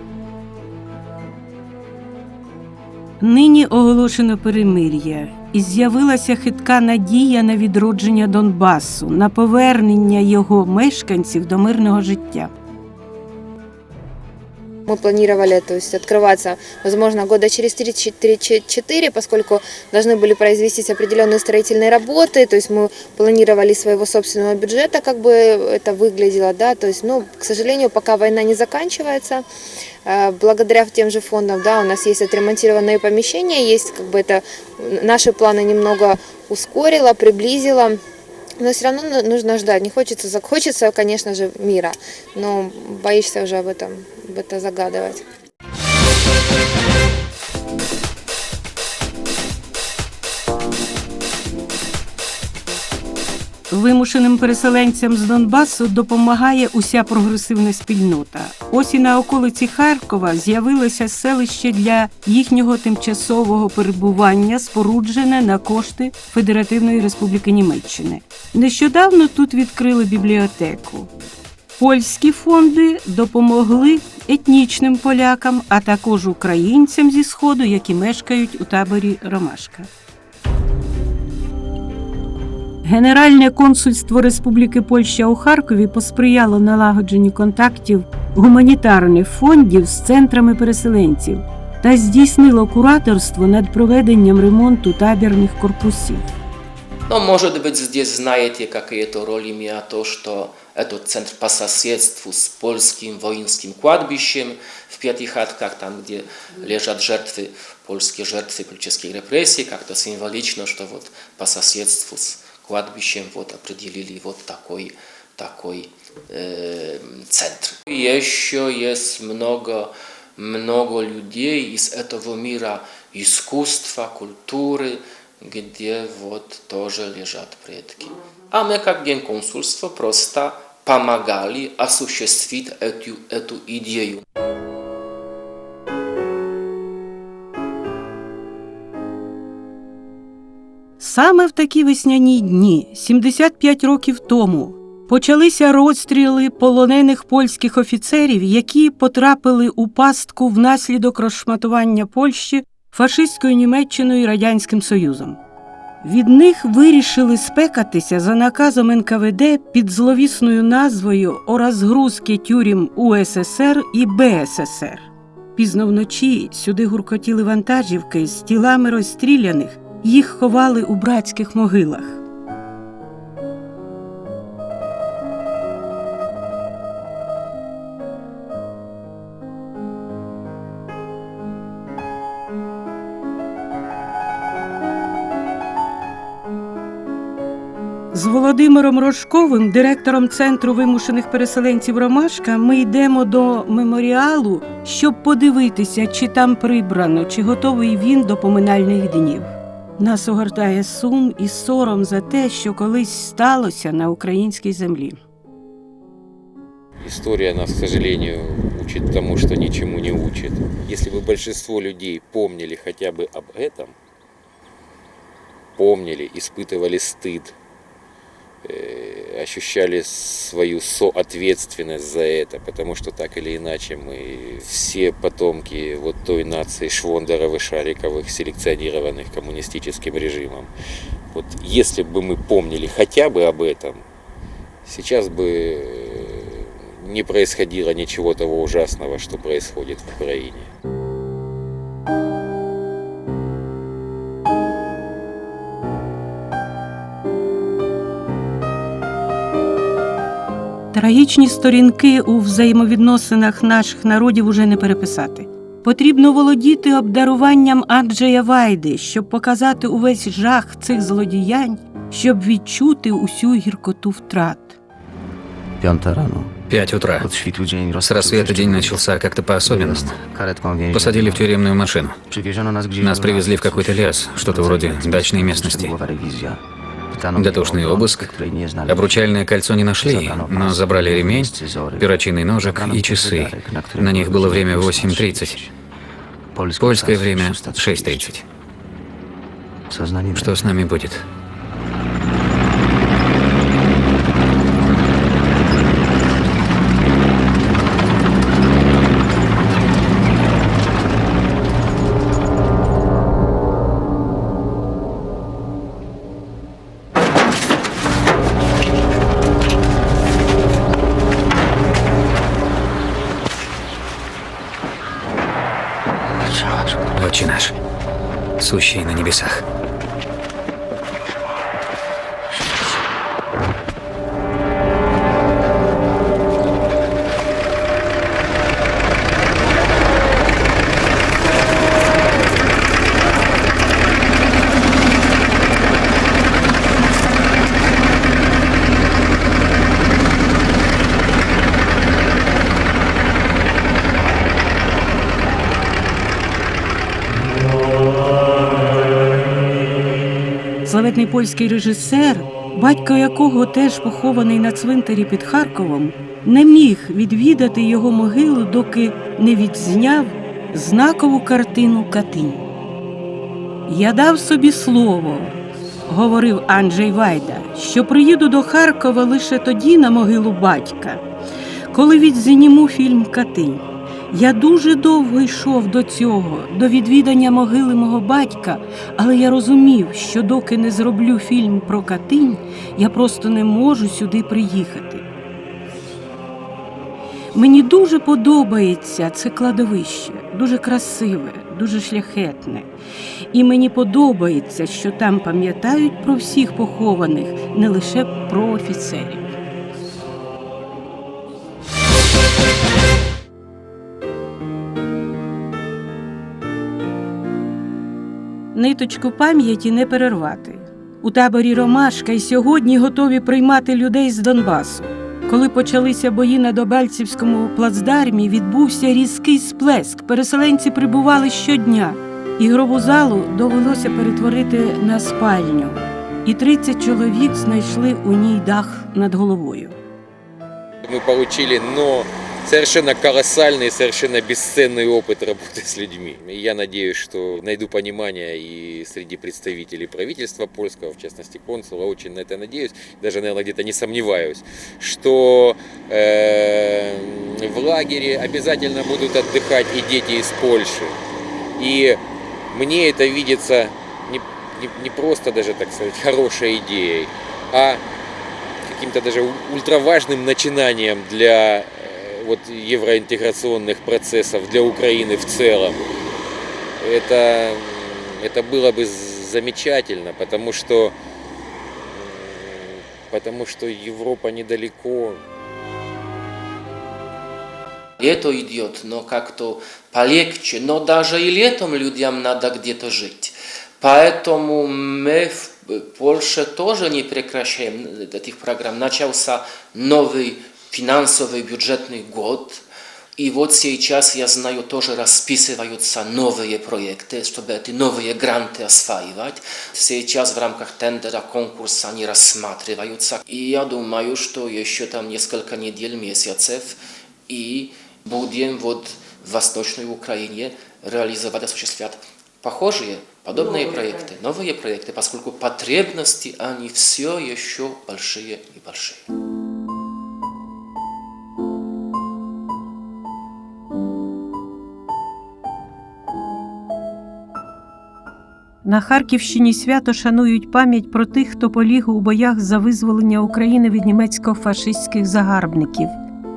Нині оголошено перемир'я, і з'явилася хитка надія на відродження Донбасу, на повернення його мешканців до мирного життя. Мы планировали то есть, открываться, возможно, года через 3-4, поскольку должны были произвестись определенные строительные работы, то есть мы планировали своего собственного бюджета, как бы это выглядело, да, то есть, ну, к сожалению, пока война не заканчивается, э, благодаря тем же фондам, да, у нас есть отремонтированные помещения, есть как бы это наши планы немного ускорило, приблизило, но все равно ну- нужно ждать. Не хочется, хочется, конечно же, мира, но боишься уже об этом, об это загадывать. Вимушеним переселенцям з Донбасу допомагає уся прогресивна спільнота. Ось і на околиці Харкова з'явилося селище для їхнього тимчасового перебування, споруджене на кошти Федеративної Республіки Німеччини. Нещодавно тут відкрили бібліотеку. Польські фонди допомогли етнічним полякам, а також українцям зі сходу, які мешкають у таборі Ромашка. Генеральне консульство Республіки Польща у Харкові посприяло налагодженню контактів гуманітарних фондів з центрами переселенців та здійснило кураторство над проведенням ремонту табірних корпусів. Ну, может быть, здесь знаете, какие-то роли имея то, что to centr pasasiedztwu z polskim wojskim kładbisiem w Piatichatkach, tam gdzie leżą żertwy, polskie żertwy polskiej represji, jak to symboliczne, że to wot pasasiedztwu z kładbisiem wot определili wot takoj, takoj e, centr. Jest mnogo, mnogo ludzi z tego mira iskustwa, kultury, gdzie wot toże leżą predki. A my, jak gen konsulstwo, prosta помогали осуществить эту, эту идею. Саме в такі весняні дні, 75 років тому, почалися розстріли полонених польських офіцерів, які потрапили у пастку внаслідок розшматування Польщі фашистською Німеччиною і Радянським Союзом. Від них вирішили спекатися за наказом НКВД під зловісною назвою о розгрузки тюрім УССР і БССР. Пізно вночі сюди гуркотіли вантажівки з тілами розстріляних, їх ховали у братських могилах. З Володимиром Рожковим, директором центру вимушених переселенців Ромашка, ми йдемо до меморіалу, щоб подивитися, чи там прибрано, чи готовий він до поминальних днів. Нас огортає сум і сором за те, що колись сталося на українській землі. Історія нас, к сожалению, учит тому, що нічому не учит. Если бы большинство людей помнили хоча б об этом, помнили, испытывали стыд, Э, ощущали свою соответственность за это, потому что так или иначе мы все потомки вот той нации Швондеров и Шариковых, селекционированных коммунистическим режимом. Вот если бы мы помнили хотя бы об этом, сейчас бы э, не происходило ничего того ужасного, что происходит в Украине. Трагічні сторінки у взаємовідносинах наших народів уже не переписати. Потрібно володіти обдаруванням Анджея Вайди, щоб показати увесь жах цих злодіянь, щоб відчути усю гіркоту втрат. Piąta rano. Пять утра. С рассвета день начался как-то по-особенному. Посадили в тюремную машину. Нас привезли в какой-то лес, что-то вроде дачной местности. Дотошный обыск. Обручальное кольцо не нашли, но забрали ремень, перочинный ножик и часы. На них было время 8.30. Polski Польское время 6:30. 6.30. Co z nami Что с нами будет? Сущий Славетний польський режисер, батько якого теж похований на цвинтарі під Харковом, не міг відвідати його могилу, доки не відзняв знакову картину Катинь. Я дав собі слово, говорив Анджей Вайда, що приїду до Харкова лише тоді на могилу батька, коли відзніму фільм Катинь. Я дуже довго йшов до цього, до відвідання могили мого батька, але я розумів, що доки не зроблю фільм про Катинь, я просто не можу сюди приїхати. Мені дуже подобається це кладовище, дуже красиве, дуже шляхетне. І мені подобається, що там пам'ятають про всіх похованих, не лише про офіцерів. Ниточку пам'яті не перервати. У таборі Ромашка й сьогодні готові приймати людей з Донбасу. Коли почалися бої на Добальцівському плацдармі, відбувся різкий сплеск. Переселенці прибували щодня. Ігрову залу довелося перетворити на спальню, і 30 чоловік знайшли у ній дах над головою. Мы получили, но совершенно колоссальный, совершенно бесценный опыт работы с людьми. И я надеюсь, что найду понимание и среди представителей правительства польского, в частности консула, очень на это надеюсь, даже, наверное, где-то не сомневаюсь, что э, в лагере обязательно будут отдыхать и дети из Польши. И мне это видится не, не, не просто даже, так сказать, хорошей идеей, а каким-то даже ультраважным начинанием для э, вот, евроинтеграционных процессов для Украины в целом. Это, это было бы замечательно, потому что, потому что Европа недалеко, Лето идет, но как-то полегче, но даже и летом людям надо где-то жить. Поэтому мы в Польше тоже не прекращаем этих программ. Начался новый финансовый бюджетный год. И вот сейчас я знаю, тоже расписываются новые проекты, чтобы эти новые гранты осваивать. Сейчас в рамках тендера конкурса они рассматриваются. И я думаю, что еще там несколько недель, месяцев, и будем вот w Wastnośnej Ukrainie realizować, осуществлять похожие, подобные новые проекты, проекты, новые проекты, поскольку потребности, они все еще большие и большие. На Харківщині свято шанують пам'ять про тих, хто поліг у боях за визволення України від німецько-фашистських загарбників.